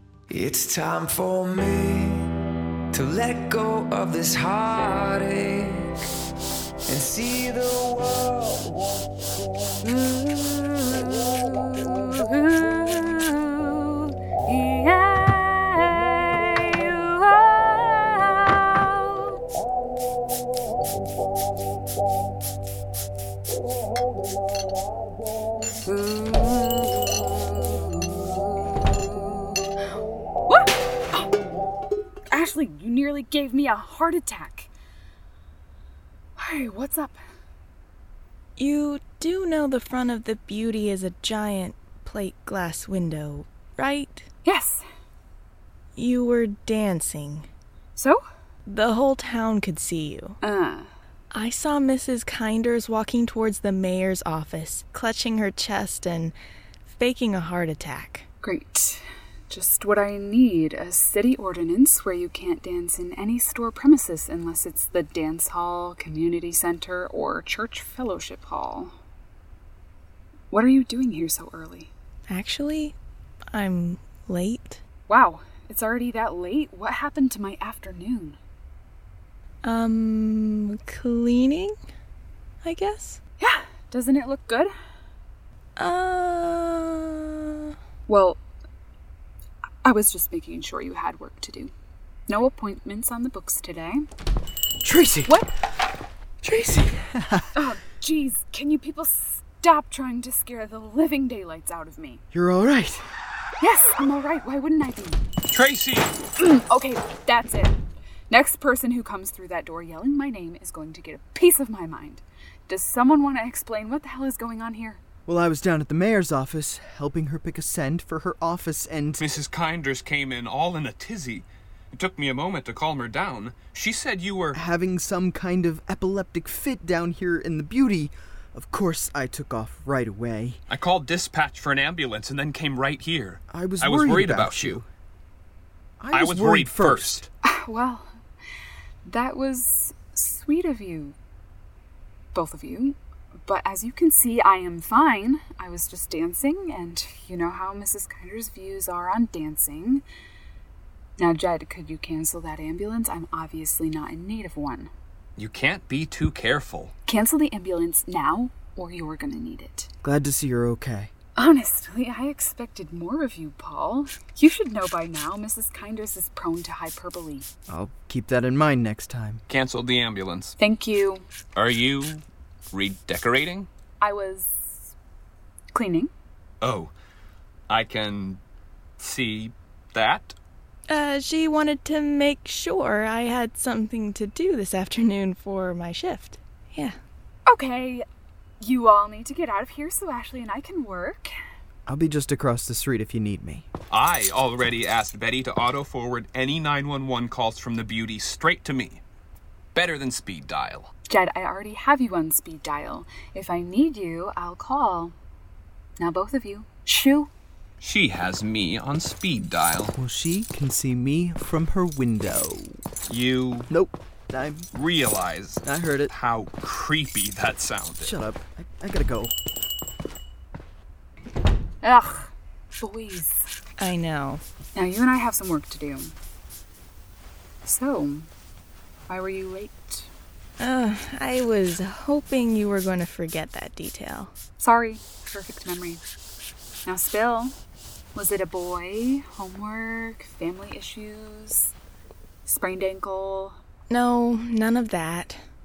It's time for me to let go of this heartache and see the world. Ashley, you nearly gave me a heart attack. Hey, what's up? You do know the front of the beauty is a giant plate glass window, right? Yes. You were dancing. So? The whole town could see you. Uh. I saw Mrs. Kinders walking towards the mayor's office, clutching her chest and faking a heart attack. Great. Just what I need a city ordinance where you can't dance in any store premises unless it's the dance hall, community center, or church fellowship hall. What are you doing here so early? Actually, I'm late. Wow, it's already that late? What happened to my afternoon? Um, cleaning? I guess? Yeah, doesn't it look good? Uh. Well, I was just making sure you had work to do. No appointments on the books today. Tracy! What? Tracy! Oh, jeez, can you people stop trying to scare the living daylights out of me? You're alright. Yes, I'm alright. Why wouldn't I be? Tracy! Okay, that's it. Next person who comes through that door yelling my name is going to get a piece of my mind. Does someone want to explain what the hell is going on here? Well, I was down at the mayor's office, helping her pick a scent for her office, and. Mrs. Kinders came in all in a tizzy. It took me a moment to calm her down. She said you were. having some kind of epileptic fit down here in the beauty. Of course, I took off right away. I called dispatch for an ambulance and then came right here. I was I was worried worried, about about, you. you. I was, worried, first. Well, that was sweet of you, both of you. But as you can see, I am fine. I was just dancing, and you know how Mrs. Kinder's views are on dancing. Now, Jed, could you cancel that ambulance? I'm obviously not in need of one. You can't be too careful. Cancel the ambulance now, or you're gonna need it. Glad to see you're okay. Honestly, I expected more of you, Paul. You should know by now Mrs. Kinders is prone to hyperbole. I'll keep that in mind next time. Canceled the ambulance. Thank you. Are you redecorating? I was cleaning. Oh, I can see that. Uh, she wanted to make sure I had something to do this afternoon for my shift. Yeah. Okay, you all need to get out of here so Ashley and I can work. I'll be just across the street if you need me. I already asked Betty to auto forward any 911 calls from the beauty straight to me. Better than speed dial. Jed, I already have you on speed dial. If I need you, I'll call. Now, both of you. Shoo. She has me on speed dial. Well, she can see me from her window. You Nope. I, realize I heard it. how creepy that sounded. Shut up. I, I gotta go. Ugh, boys. I know. Now, you and I have some work to do. So, why were you late? Uh, I was hoping you were going to forget that detail. Sorry, perfect memory. Now, spill. Was it a boy? Homework? Family issues? Sprained ankle? No, none of that.